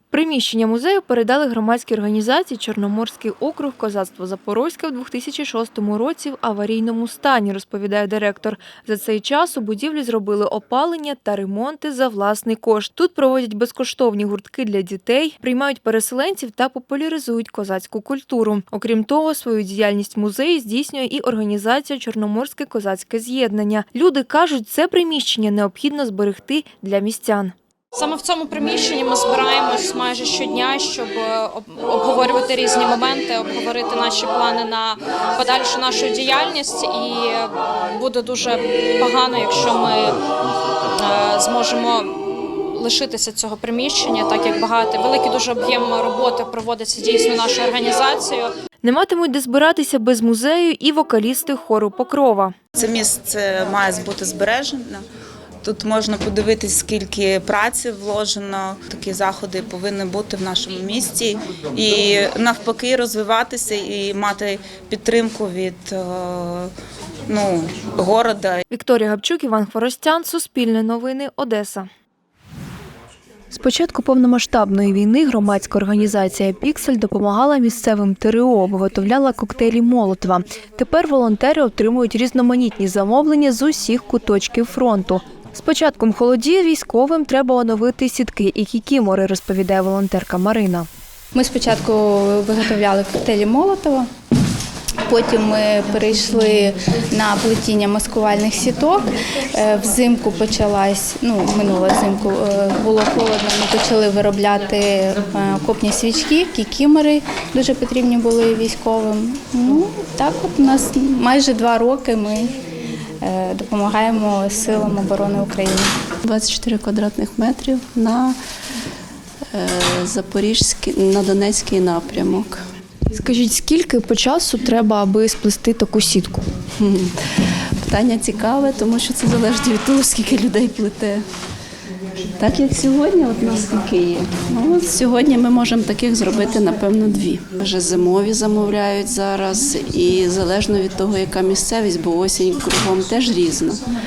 Приміщення музею передали громадській організації Чорноморський округ Козацтво Запорозьке в 2006 році в аварійному стані, розповідає директор. За цей час у будівлі зробили опалення та ремонти за власний кошт. Тут проводять безкоштовні гуртки для дітей, приймають переселенців та популяризують козацьку культуру. Окрім того, свою діяльність музею здійснює і організація Чорноморське козацьке з'єднання. Люди кажуть, це приміщення необхідно зберегти для містян. Саме в цьому приміщенні ми збираємось майже щодня, щоб е, обговорювати різні моменти, обговорити наші плани на подальшу нашу діяльність. І буде дуже погано, якщо ми е, зможемо лишитися цього приміщення, так як багато великий дуже об'єм роботи проводиться дійсно нашою організацією. Не матимуть де збиратися без музею і вокалісти хору Покрова. Це місце має бути збережено. Тут можна подивитись, скільки праці вложено. Такі заходи повинні бути в нашому місті і навпаки розвиватися і мати підтримку від е, ну, города. Вікторія Габчук, Іван Хворостян, Суспільне новини, Одеса. З початку повномасштабної війни громадська організація Піксель допомагала місцевим ТРО, виготовляла коктейлі Молотова. Тепер волонтери отримують різноманітні замовлення з усіх куточків фронту. З початком холодів військовим треба оновити сітки і кікімори, розповідає волонтерка Марина. Ми спочатку виготовляли коктейлі Молотова, потім ми перейшли на плетіння маскувальних сіток. Е, Взимку почалась, ну, минула взимку е, було холодно, ми почали виробляти е, копні свічки, кікімори дуже потрібні були військовим. Ну, так от у нас майже два роки ми допомагаємо силам оборони України. 24 квадратних метрів на е, Запорізький, на Донецький напрямок. Скажіть, скільки по часу треба, аби сплести таку сітку? Питання цікаве, тому що це залежить від того, скільки людей плете. Так як сьогодні, от нас скільки є. Ну, от сьогодні ми можемо таких зробити, напевно, дві. Вже зимові замовляють зараз, і залежно від того, яка місцевість, бо осінь кругом теж різна.